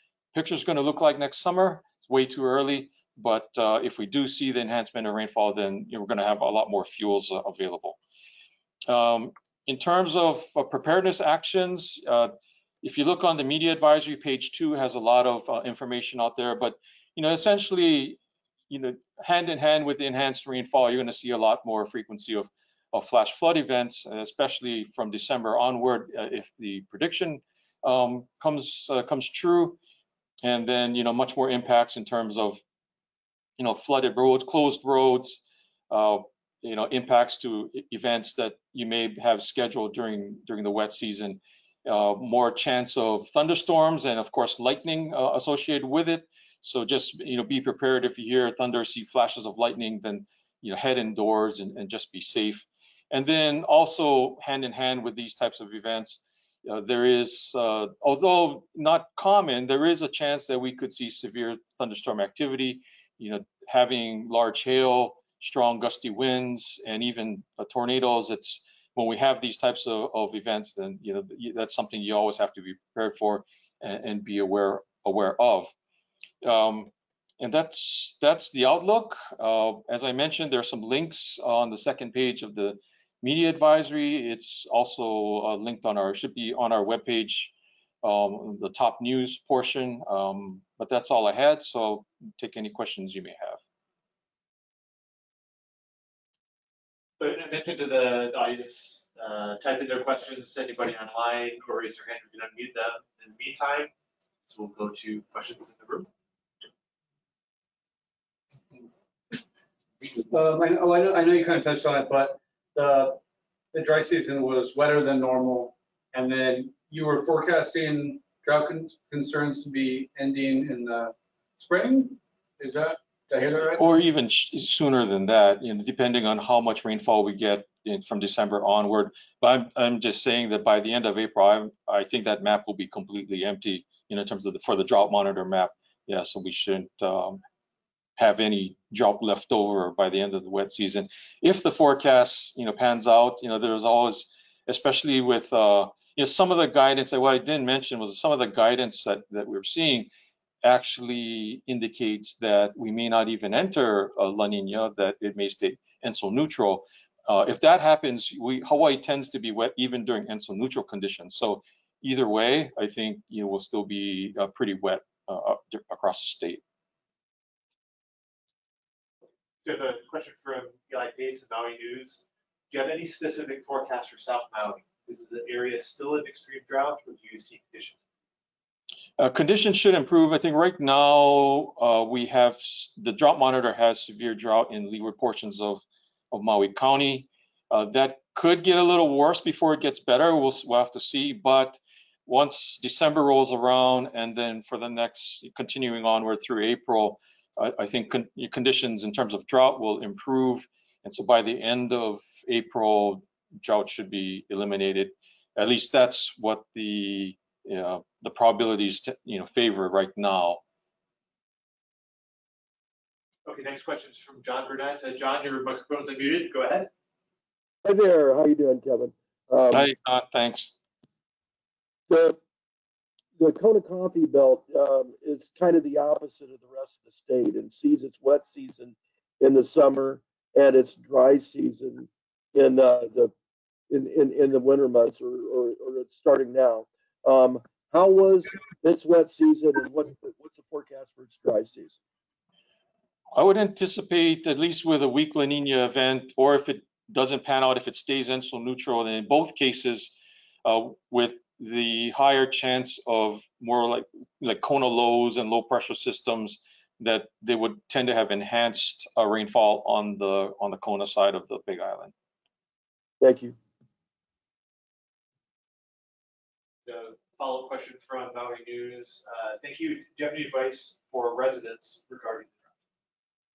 picture is going to look like next summer. It's way too early. But uh, if we do see the enhancement of rainfall, then you know, we're going to have a lot more fuels uh, available. Um, in terms of uh, preparedness actions, uh, if you look on the media advisory, page two has a lot of uh, information out there. But you know, essentially, you know, hand in hand with the enhanced rainfall, you're going to see a lot more frequency of, of flash flood events, especially from December onward, uh, if the prediction um, comes uh, comes true, and then you know much more impacts in terms of you know flooded roads, closed roads, uh, you know impacts to events that you may have scheduled during during the wet season. Uh, more chance of thunderstorms and of course lightning uh, associated with it. So just you know be prepared if you hear thunder, see flashes of lightning, then you know head indoors and, and just be safe. And then also hand in hand with these types of events, uh, there is, uh, although not common, there is a chance that we could see severe thunderstorm activity. You know, having large hail, strong gusty winds, and even uh, tornadoes. It's when we have these types of, of events, then you know that's something you always have to be prepared for and, and be aware aware of. Um, and that's that's the outlook. Uh, as I mentioned, there are some links on the second page of the media advisory. It's also uh, linked on our should be on our webpage, um, the top news portion. Um, but that's all I had. So take any questions you may have. So I mentioned to the audience, uh, type in their questions, anybody online, or raise their hand, we can unmute them. In the meantime, so we'll go to questions in the room. Um, I know, I know, I know you kind of touched on it, but the, the dry season was wetter than normal. And then you were forecasting drought con- concerns to be ending in the spring? Is that, I? Or even sh- sooner than that, you know, depending on how much rainfall we get in, from December onward. But I'm, I'm just saying that by the end of April, I'm, I think that map will be completely empty, you know, in terms of the, for the drought monitor map. Yeah, so we shouldn't um, have any drought left over by the end of the wet season. If the forecast, you know, pans out, you know, there's always, especially with, uh, you know, some of the guidance that what I didn't mention was some of the guidance that, that we're seeing actually indicates that we may not even enter a La Nina, that it may stay ENSO neutral. Uh, if that happens, we, Hawaii tends to be wet even during ENSO neutral conditions. So either way, I think you know, will still be uh, pretty wet uh, across the state. Have a question from Eli Pace of Maui News. Do you have any specific forecast for South Maui? Is the area still in extreme drought or do you see conditions? Uh, conditions should improve. I think right now uh, we have the drought monitor has severe drought in leeward portions of, of Maui County. Uh, that could get a little worse before it gets better. We'll, we'll have to see. But once December rolls around and then for the next continuing onward through April, I, I think con conditions in terms of drought will improve. And so by the end of April, drought should be eliminated. At least that's what the uh, the probabilities to, you know favor right now. Okay, next question is from John Burnett. Uh, John, your microphone's unmuted. Go ahead. Hi there. How you doing, Kevin? Um, Hi, uh, thanks. The the Kona Coffee Belt um, is kind of the opposite of the rest of the state and sees its wet season in the summer and its dry season in uh, the in, in, in the winter months or, or, or it's starting now. Um, how was its wet season and what, what's the forecast for its dry season? I would anticipate, at least with a weak La Nina event, or if it doesn't pan out, if it stays ENSO neutral, then in both cases, uh, with the higher chance of more like like Kona lows and low pressure systems, that they would tend to have enhanced uh, rainfall on the on the Kona side of the Big Island. Thank you. The follow-up question from Maui News. Uh, Thank you. Do you have any advice for residents regarding